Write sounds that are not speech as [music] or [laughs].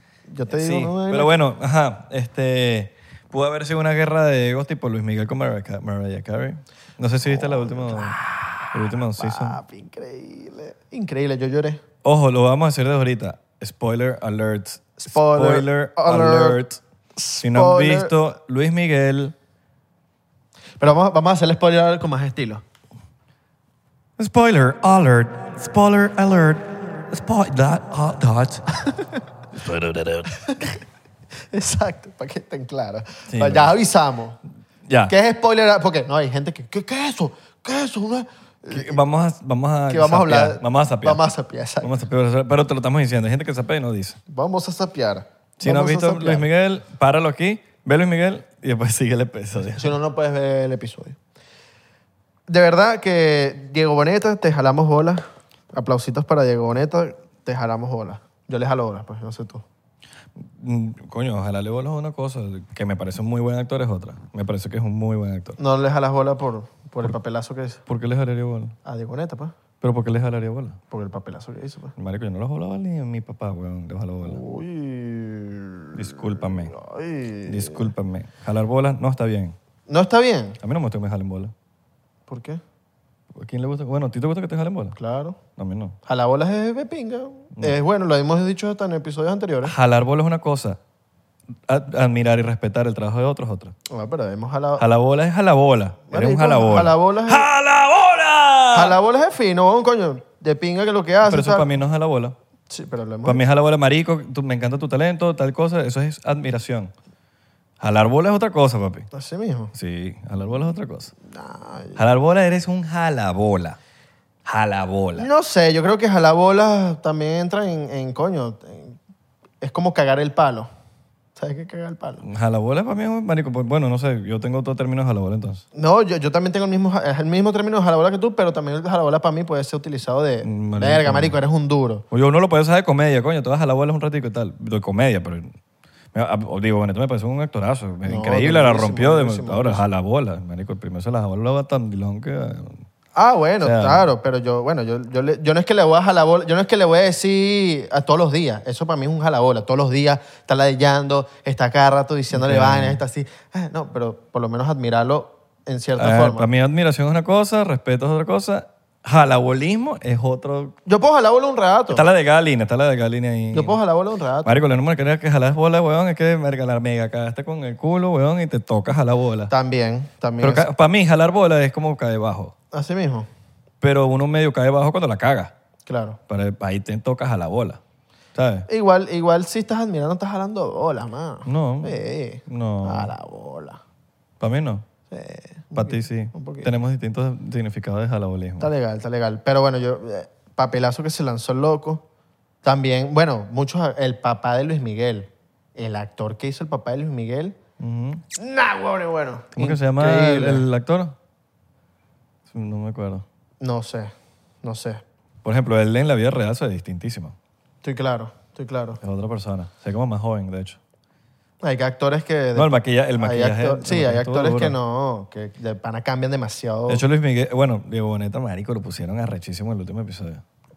yo te digo, Sí, no, pero bueno, ajá, este... Pudo haber sido una guerra de egos tipo Luis Miguel con Mariah, Ca- Mariah Carey. No sé si viste la última... El último season. papi, increíble. Increíble, yo lloré. Ojo, lo vamos a hacer desde ahorita. Spoiler alert. Spoiler alert. Si no han Spoiler. visto, Luis Miguel. Pero vamos, vamos a hacer el spoiler ahora con más estilo. Spoiler alert. Spoiler alert. uh, Spoiler alert. [laughs] Exacto, para que estén claros. Sí, Ah. Pa- bueno. ya avisamos. [laughs] ya. ¿Qué es spoiler? Porque no hay gente que, ¿qué, qué es eso? ¿Qué es eso? Una- Que vamos a vamos a Que vamos a sapear, hablar. Vamos a sapear. Vamos a sapear, exacto. Vamos a sapear, pero- pero te lo estamos diciendo. Hay gente que sapea y no dice. Vamos a sapear. Si no has Vamos a visto sapear. Luis Miguel, páralo aquí, ve Luis Miguel y después [laughs] sigue el episodio. Si no, no puedes ver el episodio. De verdad que Diego Boneta, te jalamos bolas. Aplausitos para Diego Boneta, te jalamos bolas. Yo le jalo bolas, pues no sé tú. Mm, Coño, ojalá le bolas una cosa. Que me parece un muy buen actor es otra. Me parece que es un muy buen actor. No le jalas bolas por, por el papelazo que hizo. ¿Por qué le jalaría bola? A Diego Boneta, pues. ¿Pero por qué le jalaría bola? Por el papelazo que hizo, pues. Marico, yo no los jalaba ni a mi papá, weón. Le jaló bola. Uy. Discúlpame. Ay. Discúlpame. Jalar bola no está bien. No está bien. A mí no me gusta que me jalen bola. ¿Por qué? ¿A quién le gusta? Bueno, ¿a ti te gusta que te jalen bola? Claro. A mí no. Jalar bolas es de pinga. Mm. Es bueno, lo hemos dicho hasta en episodios anteriores. Jalar bola es una cosa. Ad- Admirar y respetar el trabajo de otros es otra. Ah, pero hemos jalado. Jalabola es jalabola. Eres un Marico, jalabola. jalabolas es- ¡Jalabola! Jalar bolas es fino, weón, coño. De pinga que lo que hace. Pero eso tal. para mí no es jalabola. Sí, pero lo hemos Para mí es jalabola, marico, tú- me encanta tu talento, tal cosa. Eso es admiración. Jalar bola es otra cosa, papi. Así mismo. Sí, jalar bola es otra cosa. Ay. Jalar bola eres un jalabola. Jalabola. No sé, yo creo que jalar bolas también entra en, en coño. en- es como cagar el palo. ¿Sabes qué es cagar el palo? Jalabola para mí es un marico. pues, Bueno, no sé, yo tengo todo término de jalabola entonces. No, yo, yo también tengo el mismo, es el mismo término de jalabola que tú, pero también el jalabola para mí puede ser utilizado de, Marico. verga, marico, eres un duro. Oye, uno lo puede usar de comedia, coño, te vas a la bola un ratico y tal. De comedia, pero. me- a- Digo, bueno, esto me pareció un actorazo. increíble, la buenísimo, rompió. de- buenísimo, ahora, jala bola. Marico, el primero se la jaló tan dilón que. Ah, bueno, O sea- claro, pero yo, bueno, yo, yo, le- yo no es que le voy a jalabola, yo no es que le voy a decir a todos los días, eso para mí es un jalabola, todos los días está ladillando, está cada rato diciéndole vainas, está así, Ah, no, pero por lo menos admirarlo en cierta forma. para mí, Ah, admiración es una cosa, respeto es otra cosa. Jalabolismo es otro. Yo puedo jalar bola un rato. Está la de Galina, está la de Galina ahí. Yo puedo jalar bola un rato. Marico, la número que era que jalas bola, weón, es que verga, la mega cagaste con el culo, weón, y te toca jalar bola. También, también. Pero para mí, jalar bola es como caer bajo. es- Así mismo, Pero uno medio cae bajo cuando la caga. claro. Pero ahí te tocas a la bola. ¿Sabes? Igual, igual si estás admirando, estás jalando bolas, man. No. Sí. Ah. No. A la bola. Para mí no. Sí. Para ti sí. un poquito. Tenemos distintos significados de jalabolismo. Está legal, está legal. Pero bueno, yo. eh, Papelazo que se lanzó el loco. También, bueno, muchos. El papá de Luis Miguel. El actor que hizo el papá de Luis Miguel. Ujú. Nah, bueno, bueno. ¿Cómo que se llama el, Increíble. el actor? No me acuerdo. No sé, no sé. Por ejemplo, él en la vida real es distintísimo. Estoy claro, estoy claro. Es otra persona. Se ve como más joven, de hecho. Hay que actores que. de- No, el maquillaje- el hay maquillaje- actor- el sí, hay maquillaje estuvo actores que duro. no. Que de pana cambian demasiado. De hecho, Luis Miguel, bueno, Diego Boneta, marico, lo pusieron arrechísimo en el último episodio.